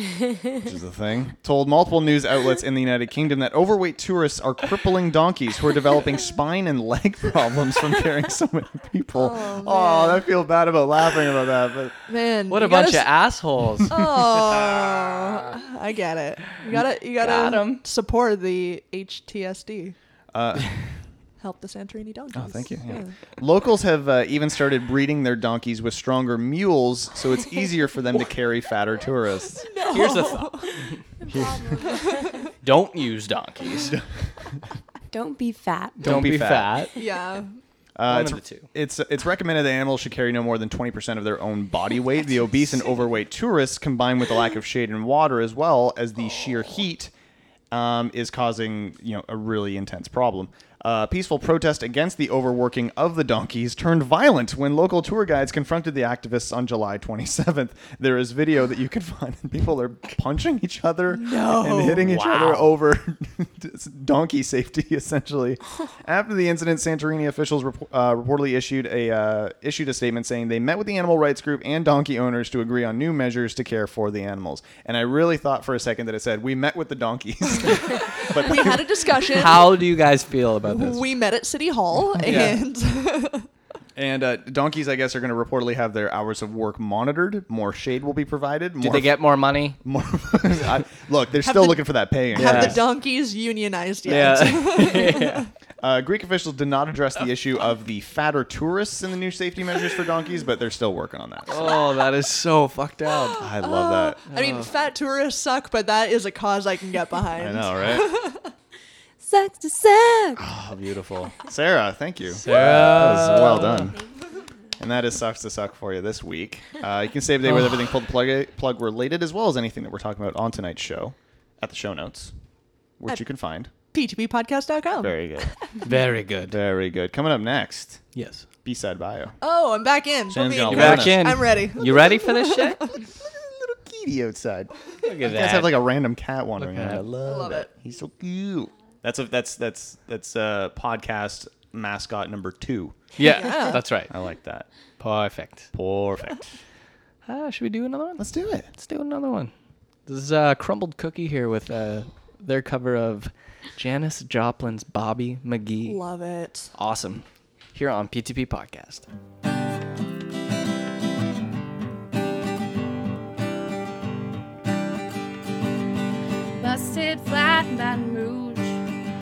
which is a thing, told multiple news outlets in the United Kingdom that overweight tourists are crippling donkeys who are developing spine and leg problems from carrying so many people. Oh, I feel bad about laughing about that, but. Man. What you a bunch gotta Oh. of assholes. s- Oh, I get it. You gotta, you gotta Got 'em. support the HTSD. Help the Santorini donkeys. Uh, Oh, thank you. yeah. Locals have uh, even started breeding their donkeys with stronger mules, so it's easier for them to carry fatter tourists. Here's the thought. Don't use donkeys. Don't, Don't be fat. be be, fat. fat. Yeah. Uh, One it's, of the two. It's it's recommended that animals should carry no more than twenty percent of their own body weight. The obese and overweight tourists, combined with the lack of shade and water, as well as the sheer heat, um, is causing you know a really intense problem. Uh, peaceful protest against the overworking of the donkeys turned violent when local tour guides confronted the activists on July 27th. There is video that you can find. People are punching each other and hitting each other over donkey safety, essentially. After the incident, Santorini officials rep- uh, reportedly issued a uh, issued a statement saying they met with the animal rights group and donkey owners to agree on new measures to care for the animals. And I really thought for a second that it said we met with the donkeys. We had a discussion. How do you guys feel about this? we met at City Hall and And uh, donkeys, I guess, are going to reportedly have their hours of work monitored. More shade will be provided. More Do they get more money? more? I, look, they're still the- looking for that pay. increase. have the donkeys unionized yet. Yeah. Uh, Greek officials did not address the issue of the fatter tourists in the new safety measures for donkeys, but they're still working on that. oh, that is so fucked up. Oh. I love that. Oh, I mean, fat tourists suck, but that is a cause I can get behind. I know, right? Sexy sack. Oh, beautiful. Sarah, thank you. That Sarah. was well done. And that is sucks to suck for you this week. Uh, you can save the day with everything pulled plug plug related, as well as anything that we're talking about on tonight's show, at the show notes, which you can find. P2Ppodcast.com. Very good. Very good. Very good. Coming up next, Yes. B side bio. Oh, I'm back in. Put Sam's me got in a You're lot camera. back Fairness. in. I'm ready. You ready for this shit? kitty outside. Look at You guys that. have like a random cat wandering at around. I that. love, Love it. it. He's so cute. That's a, that's that's that's uh, podcast mascot number two. yeah, that's right. I like that. Perfect. Perfect. Uh, should we do another one? Let's do it. Let's do another one. This is uh, Crumbled Cookie here with uh, their cover of Janis Joplin's Bobby McGee. Love it. Awesome. Here on PTP Podcast. busted flat in Baton Rouge,